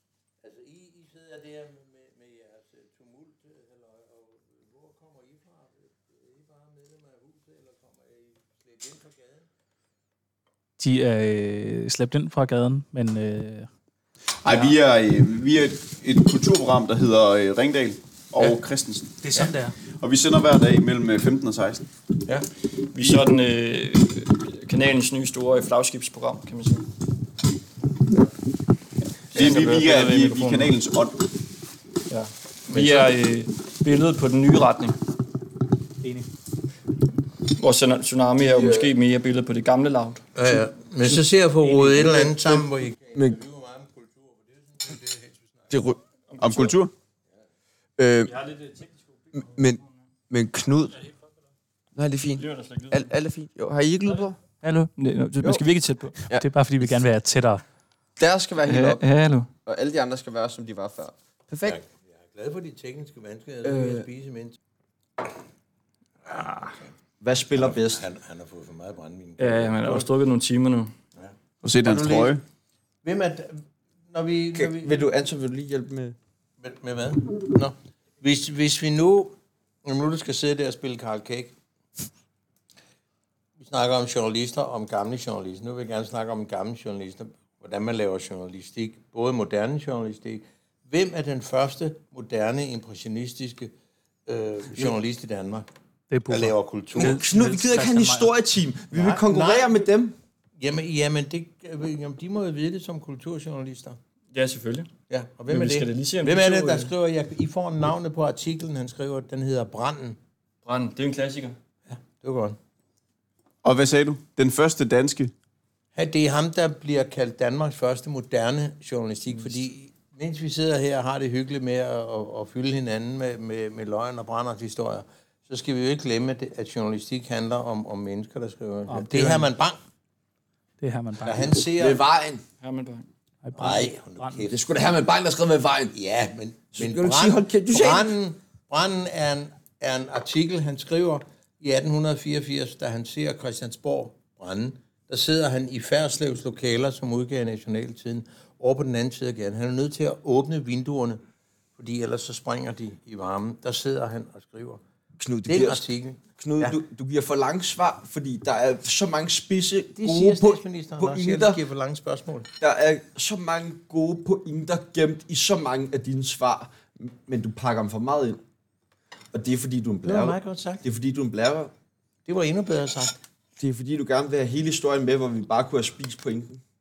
Altså, I, I sidder der med, med, med jeres øh, tumult, øh, eller, og øh, hvor kommer I fra? Øh, Er I bare medlemmer af huset, eller kommer I slet ind fra gaden? De er øh, slæbt ind fra gaden, men øh, Ej, vi er, øh, vi er et, et kulturprogram, der hedder øh, Ringdal og ja. Christensen. det er sådan, ja. det er. Og vi sender hver dag mellem øh, 15 og 16. Vi er sådan øh, kanalens nye store flagskibsprogram, kan man sige. Vi, vi, vi, er, vi, vi er kanalens ånd. Ja. Vi er øh, billedet på den nye retning. Enig. Hvor Tsun- Tsunami er jo måske mere billedet på det gamle loud. Ja, ja. Men så ser jeg på rodet et eller andet sammen, hvor I Men... Det ry- Om kultur? øh, men, men Knud... Nej, det er fint. Alt, alt er fint. Jo, har I ikke lyd på? Hallo? Man skal virkelig tæt på. Det er bare, fordi vi gerne vil være tættere. Der skal være helt op, Hallo? og alle de andre skal være, som de var før. Perfekt. glad for de tekniske vanskeligheder, øh. jeg spise imens. Hvad spiller bedst? Han, han har fået for meget brændvin. Ja, man har også drukket nogle timer nu. Og se den trøje. Hvem er... Når vi, når vi, Vil du, Anton, vil du lige hjælpe med... Med, med hvad? Nå. Hvis, hvis vi nu... Når nu du skal sidde der og spille Karl Kæk. Vi snakker om journalister, om gamle journalister. Nu vil jeg gerne snakke om gamle journalister. Hvordan man laver journalistik. Både moderne journalistik. Hvem er den første moderne, impressionistiske øh, journalist i Danmark, Det er der Bubber. laver kultur? Knud, vi gider ikke have en historieteam. Vi vil Nej, konkurrere med dem. Jamen, jamen, det, jamen de må jo vide det som kulturjournalister. Ja, selvfølgelig. Ja, og hvem Men er vi skal da lige se, det? om Hvem de er to, det, der øh, skriver? Jeg, I får navnet på artiklen, han skriver. Den hedder Branden. Brand, det er en klassiker. Det var godt. Og hvad sagde du? Den første danske. Ja, det er ham, der bliver kaldt Danmarks første moderne journalistik, fordi mens vi sidder her og har det hyggeligt med at, at, at fylde hinanden med, med, med løgn og brænders historier, så skal vi jo ikke glemme, at, det- at journalistik handler om, om mennesker, der skriver. Ja, det, det det er- her man bang, Det er her, man bare... når han ser... Med vejen. Herman Bang. Ej, brand. Nej, hold nu kæft. Det skulle da have med vejen, der skrev med vejen. Ja, men, men skal du sige, hold kæft, du sagde- branden, branden er, en, er en artikel, han skriver i 1884, da han ser Christiansborg brænde. Der sidder han i Færslevs lokaler, som udgav Nationaltiden, over på den anden side igen. Han er nødt til at åbne vinduerne, fordi ellers så springer de i varmen. Der sidder han og skriver. Knud, det Den bliver også... artikel. Knud, Ja. du, du giver for lange svar, fordi der er så mange spidse Det gode siger på, statsministeren også. Jeg pointer. giver for lange spørgsmål. Der er så mange gode pointer gemt i så mange af dine svar, men du pakker dem for meget ind. Og det er fordi, du er en Det var meget blære. godt sagt. Det er fordi, du er en blære. Det var endnu bedre sagt. Det er fordi, du gerne vil have hele historien med, hvor vi bare kunne have spist pointen.